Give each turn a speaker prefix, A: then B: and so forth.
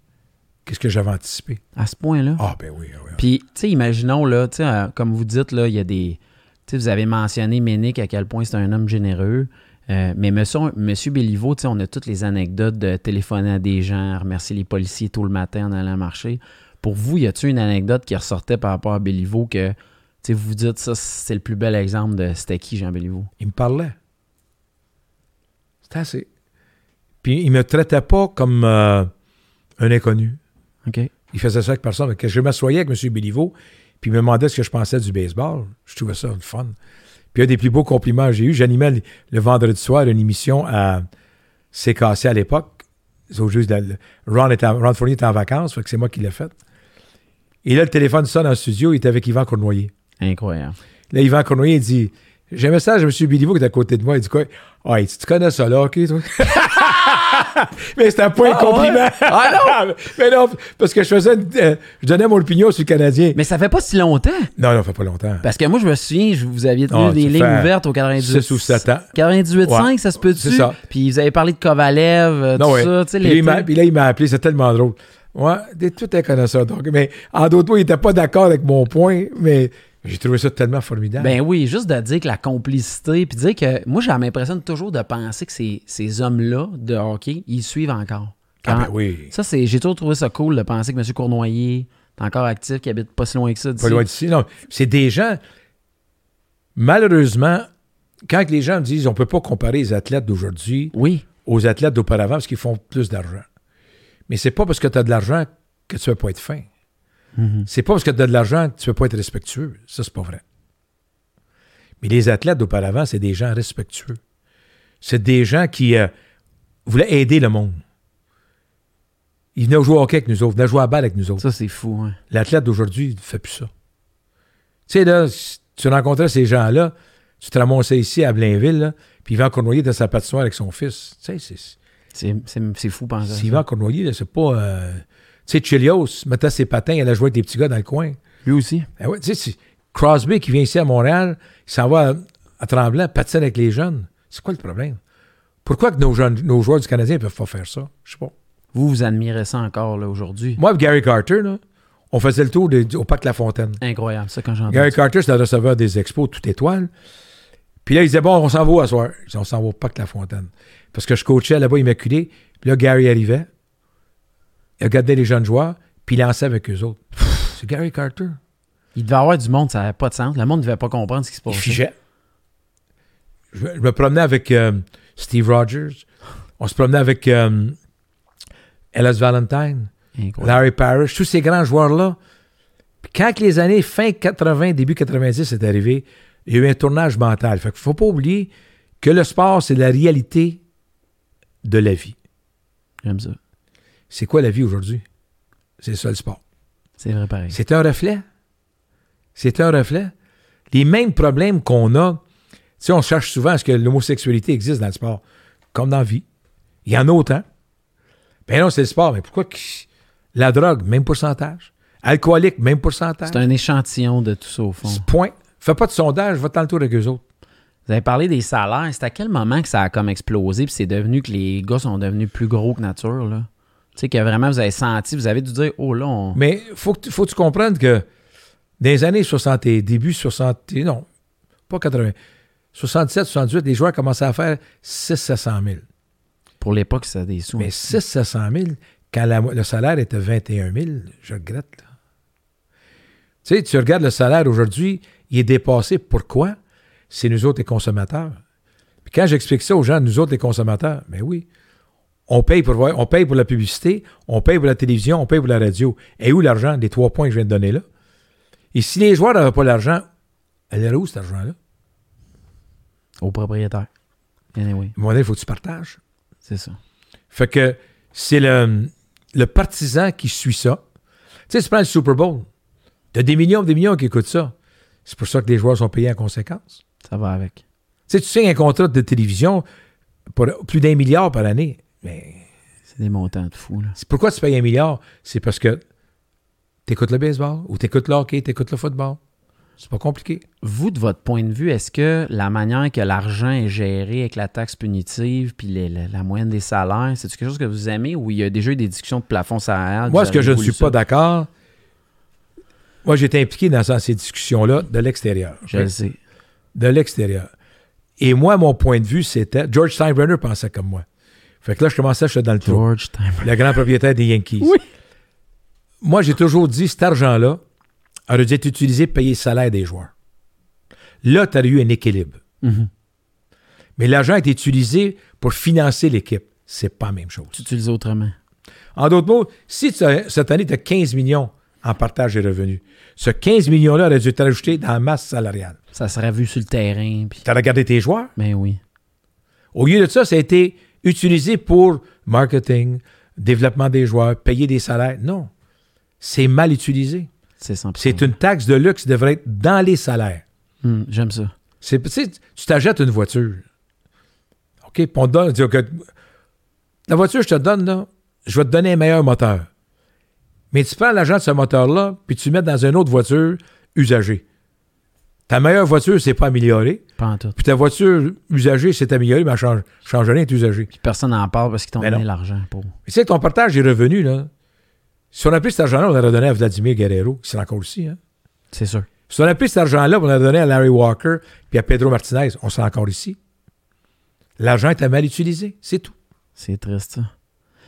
A: que ce que j'avais anticipé.
B: À ce point-là.
A: Ah, ben oui, ah oui, ah oui.
B: Puis, tu sais, imaginons, là, tu sais, euh, comme vous dites, là, il y a des. Tu sais, vous avez mentionné Ménic à quel point c'est un homme généreux. Euh, mais monsieur, monsieur Béliveau, tu sais, on a toutes les anecdotes de téléphoner à des gens, remercier les policiers tôt le matin en allant marcher. Pour vous, y a-t-il une anecdote qui ressortait par rapport à Béliveau que, tu sais, vous vous dites, ça, c'est le plus bel exemple de c'était qui Jean Béliveau?
A: Il me parlait. C'était assez. Puis il me traitait pas comme euh, un inconnu.
B: OK.
A: Il faisait ça avec personne. Fait que je m'assoyais avec M. Béliveau, puis il me demandait ce que je pensais du baseball. Je trouvais ça le fun. Puis un des plus beaux compliments que j'ai eu, j'animais le- le vendredi soir une émission à CKC à l'époque. C'est au juste de la- Ron, était en- Ron Fournier était en vacances, fait que c'est moi qui l'ai fait. Et là, le téléphone sonne en studio, il était avec Yvan Cournoyer.
B: Incroyable.
A: Là, Yvan Cournoyer, il dit J'ai un message à M. Béliveau qui est à côté de moi. Il dit quoi Ah, il dit, tu connais ça là, OK, toi Mais c'était pas un compliment. Ah non Mais non, parce que je faisais. une- euh, je donnais mon opinion sur le Canadien.
B: Mais Ben, ça fait pas si longtemps.
A: Non, non, ça fait pas longtemps.
B: Parce que moi, je me souviens, je- vous aviez tenu
A: Ah,
B: des
A: tu
B: lignes
A: fais
B: ouvertes au 98.
A: six ou sept ans.
B: 98.5,
A: Ouais.
B: ça se peut-tu?
A: C'est ça.
B: Puis vous avez parlé de Kovalev, euh,
A: non,
B: tout
A: ouais.
B: ça, tu sais,
A: puis, là, il m'a-
B: l'été.
A: puis là, il m'a appelé, c'est tellement drôle. Ouais, t'es tout un connaisseur. Donc, mais en d'autres mots, il était pas d'accord avec mon point, mais j'ai trouvé ça tellement formidable.
B: Ben oui, juste de dire que la complicité, puis dire que moi, ça m'impressionne toujours de penser que ces, ces hommes-là de hockey, ils suivent encore.
A: ah,
B: Quand-
A: ben oui.
B: Ça, c'est, j'ai toujours trouvé ça cool de penser que M. Cournoyer est encore actif, qui habite pas si loin que ça. d'ici.
A: Pas loin d'ici. Non, c'est des gens. Malheureusement, quand les gens me disent on ne peut pas comparer les athlètes d'aujourd'hui
B: Oui,
A: aux athlètes d'auparavant parce qu'ils font plus d'argent. Mais c'est pas parce que tu as de l'argent que tu ne veux pas être fin. C'est pas parce que tu as de l'argent que tu ne veux pas être respectueux. Ça, c'est pas vrai. Mais les athlètes d'auparavant, c'est des gens respectueux. C'est des gens qui euh, voulaient aider le monde. Ils venaient jouer au hockey avec nous autres, ils venaient jouer à la balle avec nous autres.
B: ça, c'est fou. hein.
A: L'athlète d'aujourd'hui ne fait plus ça. Tu sais, là, si tu rencontrais ces gens-là, tu te ramassais ici à Blainville, là, puis Yvan Cournoyer dans sa patinoire avec son fils. Tu sais, c'est-
B: C'est, c'est, c'est fou penser. à
A: c'est
B: ça.
A: Yvan Cournoyer, là, c'est pas. euh, Tu sais, Chelios mettait ses patins, il allait jouer avec des petits gars dans le coin.
B: Lui aussi.
A: Ah ouais, tu sais, c'est- Crosby qui vient ici à Montréal, il s'en va à, à Tremblant, patine avec les jeunes. C'est quoi le problème? Pourquoi que nos, jeunes, nos joueurs du Canadien ne peuvent pas faire ça? Je sais pas.
B: Vous, vous admirez ça encore là, aujourd'hui.
A: Moi, et Gary Carter, là, on faisait le tour de- du- au Parc La Fontaine.
B: Incroyable, ça, quand j'entends.
A: Gary Carter, c'est le receveur des expos, toute étoile. Puis là, il disait, bon, on s'en va où à soir. Je dis, on s'en va au Parc La Fontaine. Parce que je coachais là-bas Immaculé. Puis là, Gary arrivait. Il regardait les jeunes joueurs. Puis il lançait avec eux autres. C'est Gary Carter.
B: Il devait y avoir du monde, ça n'avait pas de sens. Le monde ne devait pas comprendre ce qui se
A: Il
B: passait.
A: figeait. Je, je me promenais avec euh, Steve Rogers. On se promenait avec euh, Ellis Valentine,
B: Incroyable.
A: Larry Parrish, tous ces grands joueurs-là. Puis quand que les années fin 80, début 90 est arrivé, il y a eu un tournage mental. Fait qu'il faut pas oublier que le sport, c'est la réalité de la vie.
B: J'aime ça.
A: C'est quoi la vie aujourd'hui? C'est ça le sport.
B: C'est vrai pareil.
A: C'est un reflet. C'est un reflet. Les mêmes problèmes qu'on a, tu sais, on cherche souvent à ce que l'homosexualité existe dans le sport, comme dans la vie. Il y en a autant. Ben non, c'est le sport, mais pourquoi que- la drogue, même pourcentage. Alcoolique, même pourcentage.
B: C'est un échantillon de tout ça au fond.
A: Point. Fais pas de sondage, va dans le tour avec eux autres.
B: Vous avez parlé des salaires. C'est à quel moment que ça a comme explosé puis c'est devenu que les gars sont devenus plus gros que nature, là? Tu sais, que vraiment, vous avez senti, vous avez dû dire, oh là, on...
A: Mais faut que tu, faut que tu comprennes que dans les années 60 et début 60, et- non, pas 80, 67, 68, les joueurs commençaient à faire 600-700 000.
B: pour l'époque, ça a des sous.
A: Mais 600-700 000, quand la mo- le salaire était 21 000, je regrette. là. Tu sais, tu regardes le salaire aujourd'hui, il est dépassé. Pourquoi? C'est nous autres les consommateurs. Puis quand j'explique ça aux gens, nous autres les consommateurs, mais oui, on paye, pour, voir- on paye pour la publicité, on paye pour la télévision, on paye pour la radio. Et où l'argent des trois points que je viens de donner là? Et si les joueurs n'avaient pas l'argent, elle irait où cet argent-là?
B: Au propriétaire. Anyway,
A: À un moment donné, il faut que tu partages.
B: c'est ça.
A: Fait que c'est le, le partisan qui suit ça. Tu sais, tu prends le Super Bowl. T'as des millions des millions qui écoutent ça. C'est pour ça que les joueurs sont payés en conséquence.
B: Ça va avec.
A: Tu sais, tu signes un contrat de télévision pour plus d'un milliard par année. Mais
B: C'est des montants de fou, là.
A: c'est pourquoi tu payes un milliard? C'est parce que t'écoutes le baseball ou t'écoutes le hockey, t'écoutes le football. C'est pas compliqué.
B: Vous, de votre point de vue, est-ce que la manière que l'argent est géré avec la taxe punitive puis les- la, la moyenne des salaires, c'est quelque chose que vous aimez ou il y a déjà eu des discussions de plafond salarial?
A: Moi,
B: vous
A: ce que
B: avez
A: je ne
B: voulu
A: suis
B: ça?
A: pas d'accord, moi, j'étais impliqué dans ça- ces discussions-là de l'extérieur.
B: Je le sais.
A: de l'extérieur. Et moi, mon point de vue, c'était. George Steinbrenner pensait comme moi. Fait que là, je commençais à jeter dans le trou.
B: George Timer.
A: Le grand propriétaire des Yankees.
B: Oui.
A: Moi, j'ai toujours dit cet argent-là aurait dû être utilisé pour payer le salaire des joueurs. Là, tu aurais eu un équilibre.
B: Mhm.
A: Mais l'argent est utilisé pour financer l'équipe. C'est pas la même chose.
B: Tu utilises autrement.
A: En d'autres mots, si tu as- cette année, tu as 15 millions en partage des revenus, ce 15 millions-là aurait dû être ajouté dans la masse salariale.
B: Ça serait vu sur le terrain. Puis...
A: Tu as regardé tes joueurs,
B: Ben oui.
A: Au lieu de ça, ça a été utilisé pour marketing, développement des joueurs, payer des salaires. Non, c'est mal utilisé.
B: C'est 100%.
A: C'est une taxe de luxe qui devrait être dans les salaires.
B: Hum, J'aime ça.
A: C'est, tu sais, tu t'achètes une voiture. OK, puis on te donne, on dit, OK, la voiture que je te donne, là, je vais te donner un meilleur moteur. Mais tu prends l'argent de ce moteur-là, puis tu le mets dans une autre voiture usagée. Ta meilleure voiture, c'est pas améliorée.
B: Pas en tout.
A: Puis ta voiture usagée, c'est améliorée, mais elle change, change rien, elle est usagée.
B: Puis personne n'en parle parce qu'ils t'ont
A: Ben
B: donné
A: non.
B: l'argent pour.
A: Mais tu sais, ton partage est revenu, là. Si on a pris cet argent-là, on l'aurait donné à Vladimir Guerrero, qui sera encore ici. Hein.
B: C'est sûr.
A: Si on a pris cet argent-là, on l'aurait donné à Larry Walker puis à Pedro Martinez, on sera encore ici. L'argent était mal utilisé, c'est tout.
B: C'est triste, ça.